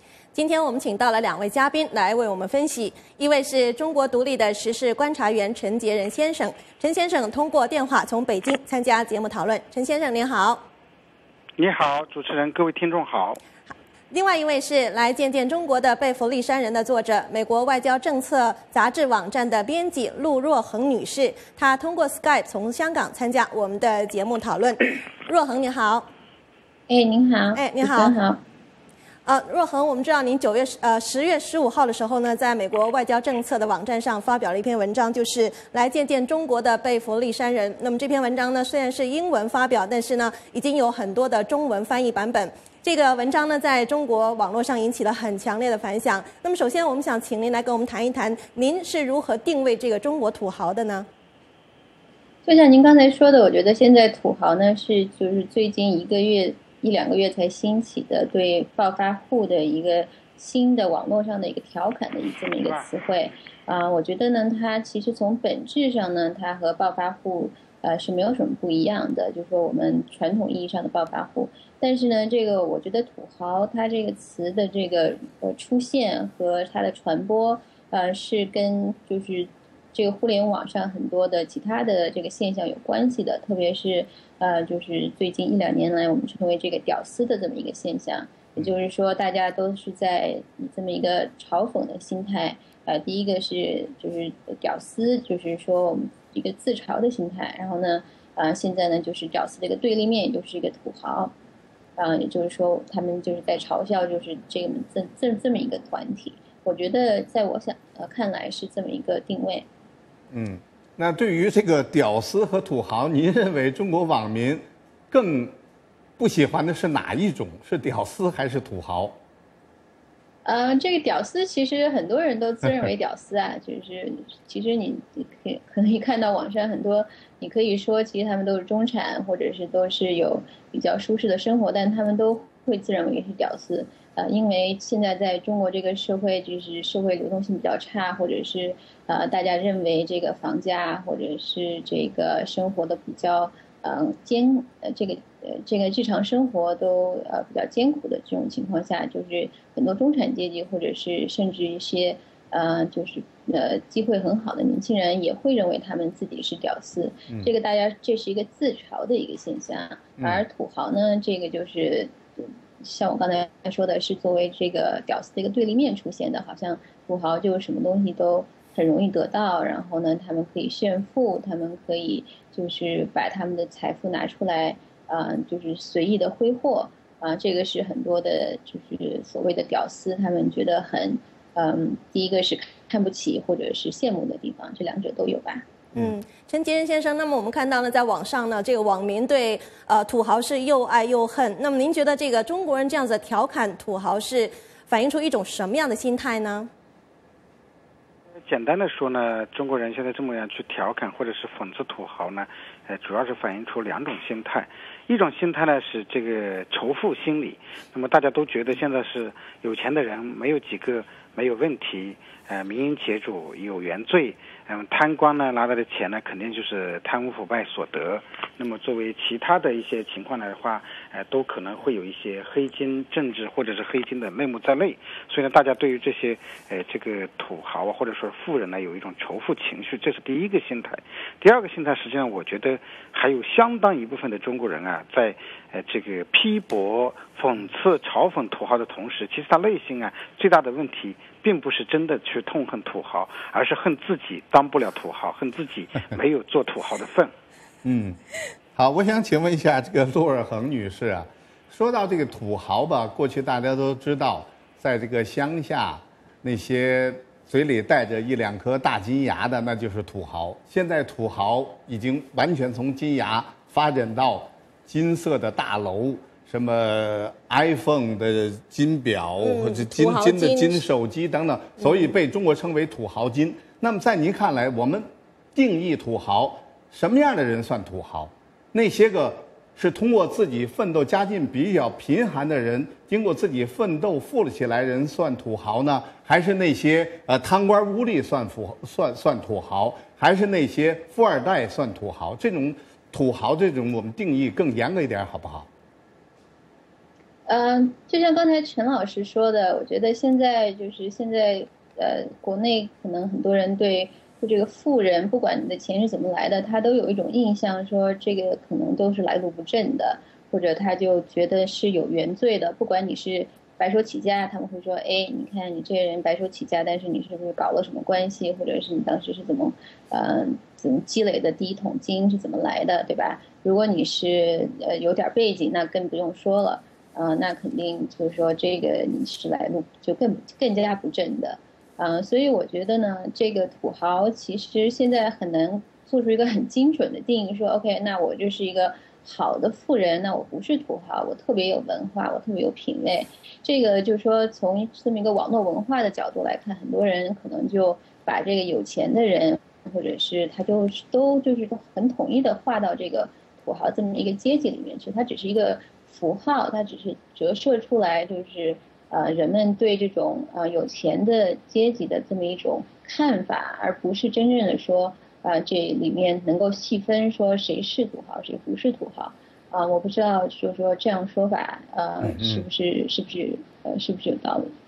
今天我们请到了两位嘉宾来为我们分析。一位是中国独立的时事观察员陈杰仁先生，陈先生通过电话从北京参加节目讨论。陈先生您好。你好，主持人，各位听众好。另外一位是来见见中国的贝弗利山人的作者，美国外交政策杂志网站的编辑陆若恒女士。她通过 Skype 从香港参加我们的节目讨论。若恒你好。哎，您好。哎，您好。好。呃，若恒，我们知道您九月十呃十月十五号的时候呢，在美国外交政策的网站上发表了一篇文章，就是来见见中国的贝弗利山人。那么这篇文章呢，虽然是英文发表，但是呢，已经有很多的中文翻译版本。这个文章呢，在中国网络上引起了很强烈的反响。那么，首先我们想请您来跟我们谈一谈，您是如何定位这个中国土豪的呢？就像您刚才说的，我觉得现在土豪呢是就是最近一个月一两个月才兴起的对暴发户的一个新的网络上的一个调侃的这么一个词汇啊。我觉得呢，它其实从本质上呢，它和暴发户呃是没有什么不一样的，就是说我们传统意义上的暴发户。但是呢，这个我觉得“土豪”它这个词的这个呃出现和它的传播，呃，是跟就是这个互联网上很多的其他的这个现象有关系的。特别是呃，就是最近一两年来，我们称为这个“屌丝”的这么一个现象，也就是说，大家都是在以这么一个嘲讽的心态。呃，第一个是就是“屌丝”，就是说我们一个自嘲的心态。然后呢，啊，现在呢，就是“屌丝”这个对立面，就是一个土豪。啊，也就是说，他们就是在嘲笑，就是这么这这这么一个团体。我觉得，在我想呃看来是这么一个定位。嗯，那对于这个屌丝和土豪，您认为中国网民更不喜欢的是哪一种？是屌丝还是土豪？呃，这个屌丝其实很多人都自认为屌丝啊，就是其实你可以可以看到网上很多，你可以说其实他们都是中产，或者是都是有比较舒适的生活，但他们都会自认为是屌丝。呃，因为现在在中国这个社会，就是社会流动性比较差，或者是呃大家认为这个房价或者是这个生活的比较。嗯，艰呃，这个呃，这个日常生活都呃比较艰苦的这种情况下，就是很多中产阶级或者是甚至一些呃，就是呃机会很好的年轻人也会认为他们自己是屌丝。这个大家这是一个自嘲的一个现象，而土豪呢，这个就是像我刚才说的是作为这个屌丝的一个对立面出现的，好像土豪就什么东西都。很容易得到，然后呢，他们可以炫富，他们可以就是把他们的财富拿出来，嗯，就是随意的挥霍，啊，这个是很多的，就是所谓的屌丝，他们觉得很，嗯，第一个是看不起或者是羡慕的地方，这两者都有吧。嗯，陈杰仁先生，那么我们看到呢，在网上呢，这个网民对呃土豪是又爱又恨，那么您觉得这个中国人这样子调侃土豪是反映出一种什么样的心态呢？简单的说呢，中国人现在这么样去调侃或者是讽刺土豪呢，呃，主要是反映出两种心态。一种心态呢是这个仇富心理，那么大家都觉得现在是有钱的人没有几个没有问题，呃，民营企业主有原罪。嗯，贪官呢拿来的钱呢，肯定就是贪污腐败所得。那么作为其他的一些情况来的话，呃，都可能会有一些黑金政治或者是黑金的内幕在内。所以呢，大家对于这些呃这个土豪啊或者说富人呢，有一种仇富情绪，这是第一个心态。第二个心态，实际上我觉得还有相当一部分的中国人啊，在呃这个批驳、讽刺、嘲讽土豪的同时，其实他内心啊最大的问题。并不是真的去痛恨土豪，而是恨自己当不了土豪，恨自己 没有做土豪的份。嗯，好，我想请问一下这个陆尔恒女士啊，说到这个土豪吧，过去大家都知道，在这个乡下，那些嘴里带着一两颗大金牙的，那就是土豪。现在土豪已经完全从金牙发展到金色的大楼，什么 iPhone 的金表或者金金的金手机等等，所以被中国称为土豪金。那么在您看来，我们定义土豪，什么样的人算土豪？那些个。是通过自己奋斗，家境比较贫寒的人，经过自己奋斗富了起来，人算土豪呢？还是那些呃贪官污吏算富算算土豪？还是那些富二代算土豪？这种土豪这种我们定义更严格一点，好不好？嗯，就像刚才陈老师说的，我觉得现在就是现在呃，国内可能很多人对。这个富人，不管你的钱是怎么来的，他都有一种印象，说这个可能都是来路不正的，或者他就觉得是有原罪的。不管你是白手起家，他们会说：“哎，你看你这个人白手起家，但是你是不是搞了什么关系，或者是你当时是怎么，呃，怎么积累的第一桶金是怎么来的，对吧？如果你是呃有点背景，那更不用说了，呃，那肯定就是说这个你是来路就更更加不正的。”嗯，所以我觉得呢，这个土豪其实现在很难做出一个很精准的定义，说 OK，那我就是一个好的富人，那我不是土豪，我特别有文化，我特别有品位。这个就是说，从这么一个网络文化的角度来看，很多人可能就把这个有钱的人，或者是他就都就是很统一的划到这个土豪这么一个阶级里面去，它只是一个符号，它只是折射出来就是。呃，人们对这种呃有钱的阶级的这么一种看法，而不是真正的说，呃，这里面能够细分说谁是土豪，谁不是土豪，啊，我不知道，就是说这样说法，呃，是不是是不是呃是不是有道理？